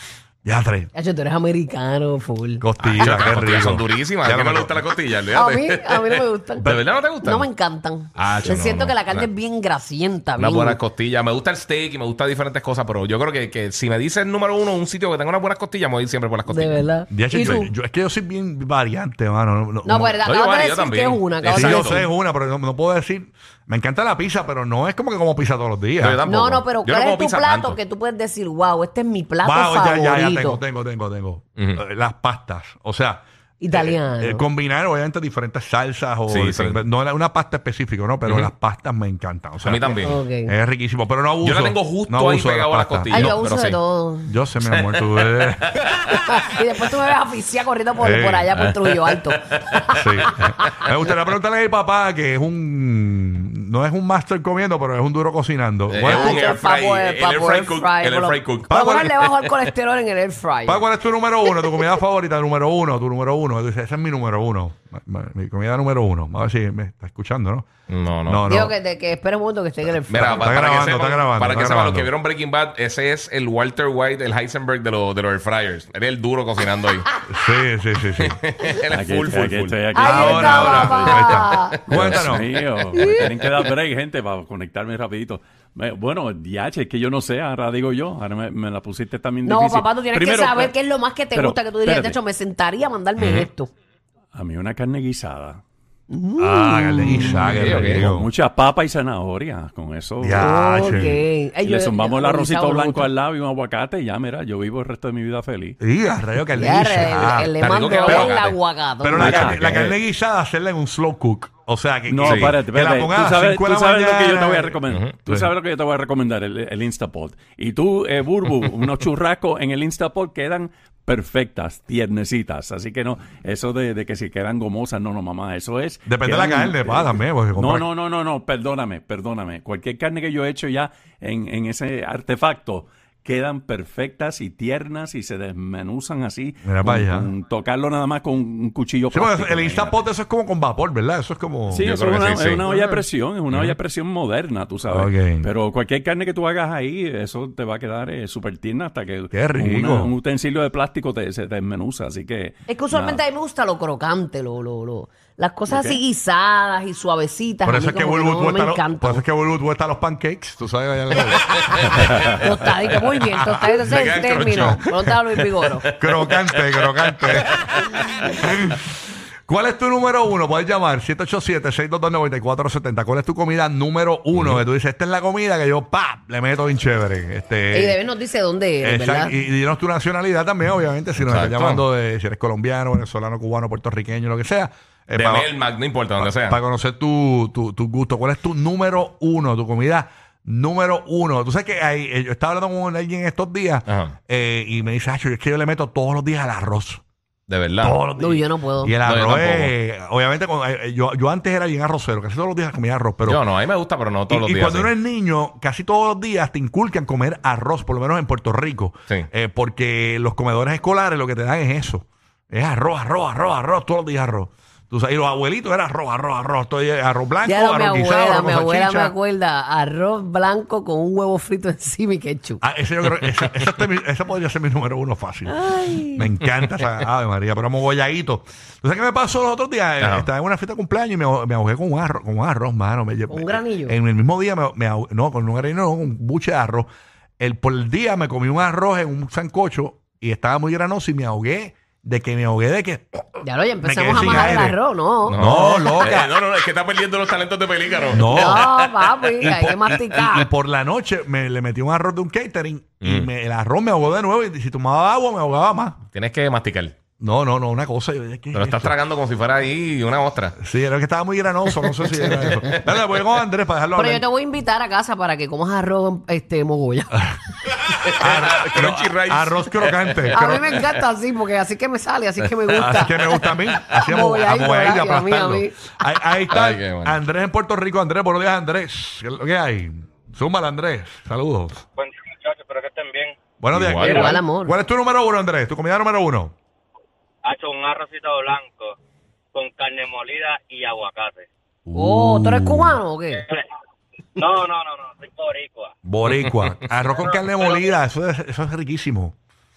Ya tres. Cacho, tú eres americano, full. Costillas, Ah, qué las rico. costillas son durísimas. Ya a mí no me me- gusta la costilla, A olvídate. mí, a mí no me gustan. ¿De verdad no te gustan? No me encantan. Ah, Yo cho, no, siento no. que la carne La- es bien grasienta. Unas bien. buenas costillas. Me gusta el steak y me gusta diferentes cosas, pero yo creo que, que si me dices número uno, un sitio que tenga unas buenas costillas, me voy a ir siempre por las De costillas. verdad. Ya, ¿Y yo- tú? yo- es que yo soy bien variante, mano. no, pues yo acabas de varía decir también. que es una. acabas Sí, de yo Exacto. decir. sé, es una, pero no, no puedo decir. Me encanta la pizza, pero no es como que como pizza todos los días. Yo tampoco. No, no, pero Yo no ¿cuál como es tu pizza plato tanto. que tú puedes decir, wow, este es mi plato Wow, ya, favorito? ya, ya tengo, tengo, tengo, tengo. Ujú. Eh, las pastas. O sea. Italiano. eh, eh, combinar obviamente diferentes salsas o Sí, diferentes- sí. no era una pasta específica, ¿no? Pero Ujú. las pastas me encantan. O sea, A mí también. Ok. Es riquísimo, pero no abuso. Yo la tengo justo no ahí abuso de pegado a las pastas. costillas. Ay, yo pero abuso sí. de todo. Yo sé, mi amor, tú eres- y después tú me ves asfixia corriendo por, Ey. por allá, por Trujillo Alto. Sí. Me gustaría preguntarle a mi papá, que es un. No es un master comiendo, pero es un duro cocinando. Eh, Ah, ¿Cuál es es tu- un air Para fry, poder- el para air poder fry cook, fry, el air por lo- fry cook. Para ponerle bajo el colesterol en el air fryer. Papá, ¿cuál es tu número uno? ¿Tu comida favorita? Número uno, tu número uno. Tú dices, ese es mi número uno. Ma- ma- Mi comida número uno. A ver si me está escuchando, ¿no? No, no. No, no. Digo que, te- que espera un momento que esté en el air Mira, fryer. Está para, para grabando, que sepan, está grabando, para que está sepan los grabando. que vieron Breaking Bad, ese es el Walter White, el Heisenberg de, los de los air fryers. Era el duro cocinando ahí. Sí, sí, sí, sí. Él es Aquí, full, full, estoy, aquí full. estoy, aquí Ahí estoy. está, Ahora, ahora. papá. Ahí está. Dios Cuéntanos. mío, me tienen que dar break, gente, para conectarme rapidito. Me- Bueno, DH, es que yo no sé, ahora digo yo, ahora me, me la pusiste también No, difícil. papá, tú tienes Primero, que saber pe- qué es lo más que te pero, gusta que tú dirías. De espérate, hecho, me sentaría a mandarme esto. A mí una carne guisada, Ah, que le guisa, que Ok, ok. le con muchas papas y zanahorias, con eso. Ya. Ah, Ok. che. Ay, Y le yo- zumbamos el yo- arrocito guisado me blanco gusta. al lado y un aguacate, y ya, mira, yo vivo el resto de mi vida feliz. Y a rayo Ah, que le Ya, guisa. el- el- Le está rico mando que el aguacate. aguacado. Pero la, Macha, carne, la que- carne guisada, hacerla en un slow cook. O sea, que, No, que- espérate, que la espérate. pongas Tú a las sabes, 5 de tú la sabes mañana. eh. lo que yo te voy a recomendar. Tú Sí. sabes lo que yo te voy a recomendar, el, el Instapot. Y tú, eh, Burbu, unos churrascos en el Instapot quedan perfectas, tiernecitas. Así que no, eso de, de que si quedan gomosas, no, no, mamá, eso es... Depende de la quedan- eh, carne, pa, también, porque No, comprar- no, no, no, no, perdóname, perdóname. Cualquier carne que yo he hecho ya en, en ese artefacto quedan perfectas y tiernas y se desmenuzan así. Mira con- pa' allá. con tocarlo nada más con un cuchillo Sí, porque plástico, el imagínate. Instapot eso es como con vapor, ¿verdad? Eso es como... Sí, Yo eso creo es que una, sí, sí. es una olla de presión, es una olla de presión moderna, tú sabes. Ok. Pero cualquier carne que tú hagas ahí, eso te va a quedar eh, súper tierna hasta que Qué con una- rico. un utensilio de plástico te, se te desmenuza. Así que. Es que usualmente nada. a mí me gusta lo crocante, lo, lo, lo- las cosas ¿Lo qué? así guisadas y suavecitas. Por a eso, mí es que como que Bulbul no me tuesta lo- por encanta. eso es que Bulbul tuesta los pancakes, tú sabes. allá en la- Tostadito, muy bien, tostadito. Me Ese es quedan el término. crochón. Pregúntale a Luis Vigoro. crocante, crocante. ¿Cuál es tu número uno? Puedes llamar 787-622-9470. ¿Cuál es tu comida número uno? Que tú dices, esta es la comida que yo, pa, le meto bien chévere. Este, Y Debes nos dice dónde eres, Exacto. ¿verdad? Y, y dinos tu nacionalidad también, obviamente, si nos estás Exacto. llamando de si eres colombiano, venezolano, cubano, puertorriqueño, lo que sea. eh, De pa- Melmac, no importa, donde sea. Para conocer tu, tu, tu gusto. ¿Cuál es tu número uno? Tu comida número uno. Tú sabes que hay- eh, yo estaba hablando con alguien estos días Ajá. eh, y me dice, "Acho, es que yo le meto todos los días al arroz. De verdad. Todos los días. No, yo no puedo. Y el Ah. No, yo arroz, tampoco. eh, obviamente, cuando- eh, yo, yo antes era bien arrocero, casi todos los días comía arroz, pero... Yo no, a mí me gusta, pero no y, todos los y días. cuando sí. uno es niño, casi todos los días te inculcan comer arroz, por lo menos en Puerto Rico. Sí. Eh, porque los comedores escolares lo que te dan es eso. Es arroz, arroz, arroz, arroz, todos los días arroz. Tú sabes, y los abuelitos eran arroz, arroz, arroz, todo, eh, arroz blanco, Ya lo, mi arroz guisado, abuela, arroz mi con abuela me salchicha. acuerda. Arroz blanco con un huevo frito encima y ketchup. Ah, ese yo creo, ese, ese es mi- ese podría ser mi número uno fácil. Me encanta esa ave María, pero vamos bolladito. ¿Tú sabes qué me pasó los otros días? Eh, Ajá. Estaba en una fiesta de cumpleaños y me, ahogué- me ahogué con un arroz, con un arroz, mano. Me, lle- ¿Con un granillo? En el mismo día, me, me ahogué- no, con un granillo, no, con un buche de arroz. El, por el día me comí un arroz en un sancocho y estaba muy granoso y me ahogué de que me ahogué, de que. Ya lo, ya me quedé empezamos a sin bajar el aire. arroz, ¿no? No, No, loca. Eh, no, no, no, es que está perdiendo los talentos de pelícano. No. papi, hay que Y, y masticar. por la noche me le metí un arroz de un catering y me- el arroz me ahogó de nuevo. Y si tomaba agua, me ahogaba más. Tienes que masticar. No, no, no, una cosa. Yo, ¿qué es Pero estás esto? tragando como si fuera ahí una ostra. Sí, era que estaba muy granoso, no sé si era eso. Dale, voy con Andrés para dejarlo Pero yo hablar. te voy a invitar a casa para que comas arroz este mogolla. Arroz- Crunchy rice. Arroz crocante. A mí cro- me encanta así, porque así que me sale, así que me gusta. Así que me gusta a mí. Así a mo- a Mogollado, mover y a mí, a aplastarlo. mí. Ahí, ahí está Ay, qué bueno. Andrés en Puerto Rico. Andrés, buenos días, Andrés. ¿Qué es lo que hay? Súmala, Andrés. Saludos. Buen día, muchachos, espero que estén bien. Buenos días. Igual, ¿Cuál- igual, amor. ¿Cuál es tu número uno, Andrés? ¿Tu comida número uno? Ha hecho un arrocito blanco con carne molida y aguacate. Oh, ¿tú eres Uh. cubano o qué? No, no, no, no, soy boricua. Boricua. Arroz con carne molida. Eso es, eso es riquísimo.